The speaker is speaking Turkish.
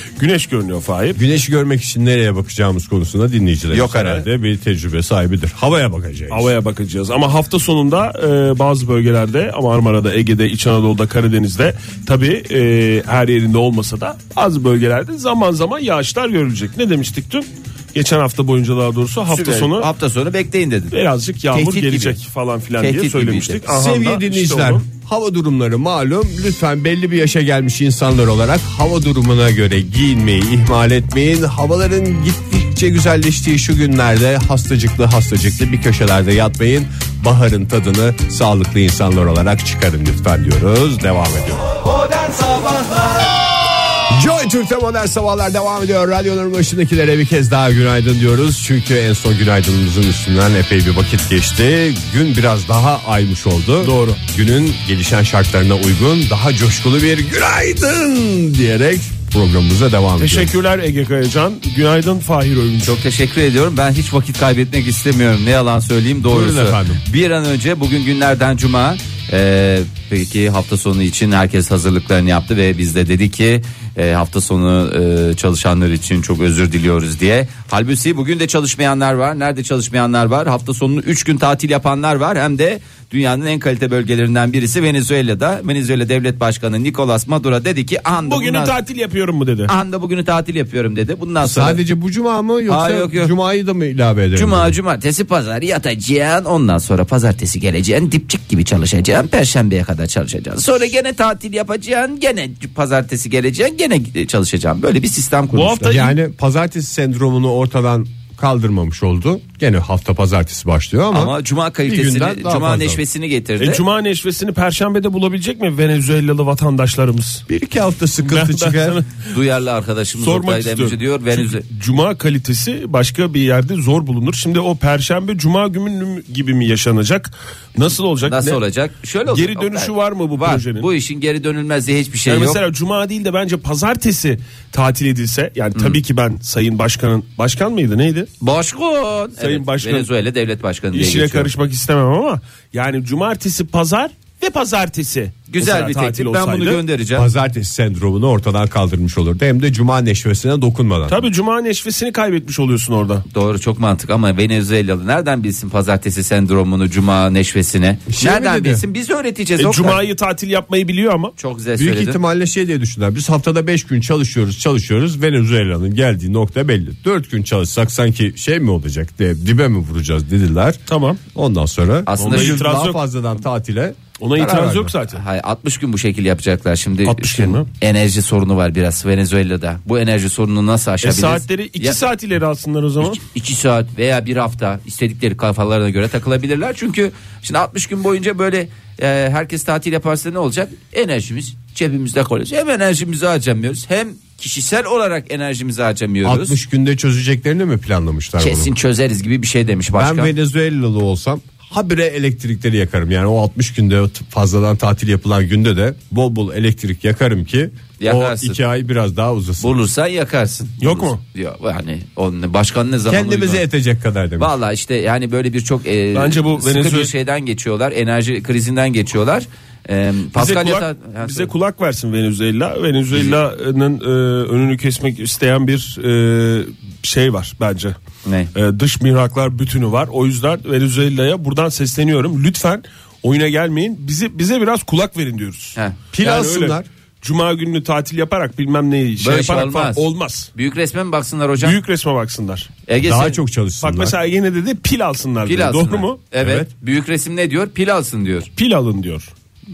güneş görünüyor Fahir. Güneşi görmek için nereye bakacağımız konusunda dinleyiciler Yok herhalde. herhalde bir tecrübe sahibidir. Havaya bakacağız. Havaya bakacağız ama hafta sonunda e, bazı bölgelerde Marmara'da, Ege'de, İç Anadolu'da, Karadeniz'de tabi her yerinde olmasa da bazı bölgelerde zaman zaman yağışlar görülecek. Ne demiştik dün? Geçen hafta boyunca daha doğrusu hafta Süper. sonu hafta sonu bekleyin dedim. birazcık yağmur Tehdit gelecek gibi. falan filan diye Tehdit söylemiştik. gibiydi. Aha da Sevgili işte dinleyiciler oldu. hava durumları malum lütfen belli bir yaşa gelmiş insanlar olarak hava durumuna göre giyinmeyi ihmal etmeyin. Havaların gittikçe güzelleştiği şu günlerde hastacıklı hastacıklı bir köşelerde yatmayın. Baharın tadını sağlıklı insanlar olarak çıkarın lütfen diyoruz devam ediyor. Modern Sabahlar Joy Türk'te modern sabahlar devam ediyor. Radyoların başındakilere bir kez daha günaydın diyoruz. Çünkü en son günaydınımızın üstünden epey bir vakit geçti. Gün biraz daha aymış oldu. Doğru. Günün gelişen şartlarına uygun daha coşkulu bir günaydın diyerek programımıza devam ediyoruz. Teşekkürler Ege Kayacan. Günaydın Fahir Övünç. Çok teşekkür ediyorum. Ben hiç vakit kaybetmek istemiyorum. Ne yalan söyleyeyim doğrusu. Buyurun efendim. Bir an önce bugün günlerden cuma. Ee, peki hafta sonu için herkes hazırlıklarını yaptı ve biz de dedi ki e, hafta sonu e, çalışanlar için çok özür diliyoruz diye. Halbuki bugün de çalışmayanlar var. Nerede çalışmayanlar var? Hafta sonunu 3 gün tatil yapanlar var. Hem de dünyanın en kalite bölgelerinden birisi Venezuela'da. Venezuela Devlet Başkanı Nicolas Maduro dedi ki anda Bugünü bundan- tatil yapıyorum mu dedi. anda bugünü tatil yapıyorum dedi. Bundan sonra Sadece bu cuma mı yoksa Aa, yok, yok. cumayı da mı ilave edelim? Cuma, cumartesi, pazar yatacaksın. Ondan sonra pazartesi geleceksin. Dipçik gibi çalışacaksın. Perşembeye kadar çalışacaksın. Sonra gene tatil yapacaksın. Gene pazartesi geleceksin. Gene e, çalışacaksın. Böyle bir sistem kurmuşlar. hafta- Yani pazartesi sendromunu ortadan kaldırmamış oldu. Gene hafta pazartesi başlıyor ama, ama cuma bir kalitesini, günden daha cuma fazla. neşvesini getirdi. E, Cuma neşvesini perşembede bulabilecek mi Venezuelalı vatandaşlarımız? bir iki Ben- hafta ben sıkıntı çıkar. sana Duyarlı arkadaşımız sormak Oktay Demirci istiyorum. diyor. Venüzü. Çünkü Cuma kalitesi başka bir yerde zor bulunur. Şimdi o perşembe cuma günü gibi mi yaşanacak? Nasıl olacak? Nasıl Ne- olacak? Şöyle olacak. Geri dönüşü Oktay. var mı bu Var. projenin? Bu işin geri dönülmezliği hiçbir şey Yani yok. mesela cuma değil de bence pazartesi tatil edilse yani tabii ki ben sayın başkanın başkan mıydı neydi? Başkan. Sayın evet, Başkan- Venezuela devlet başkanı diye İşine geçiyor. karışmak istemem ama yani cumartesi pazar ve pazartesi. Güzel Mesela bir tatil teklif. Ben bunu olsaydı. göndereceğim. Pazartesi sendromunu ortadan kaldırmış olurdu. Hem de cuma neşvesine dokunmadan. Tabii cuma neşvesini kaybetmiş oluyorsun orada. Doğru çok mantık ama Venezuelalı nereden bilsin pazartesi sendromunu, cuma neşvesini? Şey mi nereden dedi? bilsin? Biz öğreteceğiz. E, Oktay. cumayı tatil yapmayı biliyor ama. çok güzel Büyük söyledin. ihtimalle şey diye düşündüler. Biz haftada 5 gün çalışıyoruz çalışıyoruz. Venezuela'nın geldiği nokta belli. 4 gün çalışsak sanki şey mi olacak diye dibe mi vuracağız dediler. Tamam. Ondan sonra Aslında bir şu- yıl itiraz daha yok. fazladan tatile Ona karar itiraz verdi. yok zaten. Hayır, 60 gün bu şekil yapacaklar şimdi. 60 gün mü? Enerji sorunu var biraz Venezuela'da. Bu enerji sorununu nasıl E, aşabiliriz? saatleri 2 Ya- saat ileri alsınlar o zaman. İki- iki saat veya bir hafta istedikleri kafalarına göre takılabilirler. Çünkü şimdi 60 gün boyunca böyle e, herkes tatil yaparsa ne olacak? Enerjimiz cebimizde kalıyor. Hem enerjimizi harcamıyoruz hem kişisel olarak enerjimizi harcamıyoruz. 60 günde çözeceklerini mi planlamışlar Kesin bunu? çözeriz gibi bir şey demiş başkan. Ben Venezuelalı olsam habire elektrikleri yakarım. Yani o 60 günde t- fazladan tatil yapılan günde de bol bol elektrik yakarım ki Yakarsın. o 2 ay biraz daha uzasın. Bulursan yakarsın. Yok mu? Bulursan. Yok yani onun başkan ne zaman Kendimize uygun? yetecek kadar demiş. Valla işte yani böyle birçok e, Bence bu sıkı Venezuela- bir şeyden geçiyorlar. Enerji krizinden geçiyorlar. E, Bize Pascal kulak, yata- Ha, bize söyle. kulak versin Venezuela. Venezuela'nın e, önünü kesmek isteyen bir e, şey var bence. Ne? E, dış mihraklar bütünü var. O yüzden Venezuela'ya buradan sesleniyorum. Lütfen oyuna gelmeyin. Bizi bize biraz kulak verin diyoruz. He. Plansınlar. öyle Cuma gününü tatil yaparak bilmem neyi şey Böyle şey yaparak falan olmaz. olmaz. Büyük resme mi baksınlar hocam? Büyük resme baksınlar. Ege Daha sen- çok çalışsınlar. Bak mesela yine dedi pil alsınlar. Pil dedi. alsınlar. Doğru mu? Evet. Büyük resim ne diyor? Pil alsın diyor. Pil alın diyor.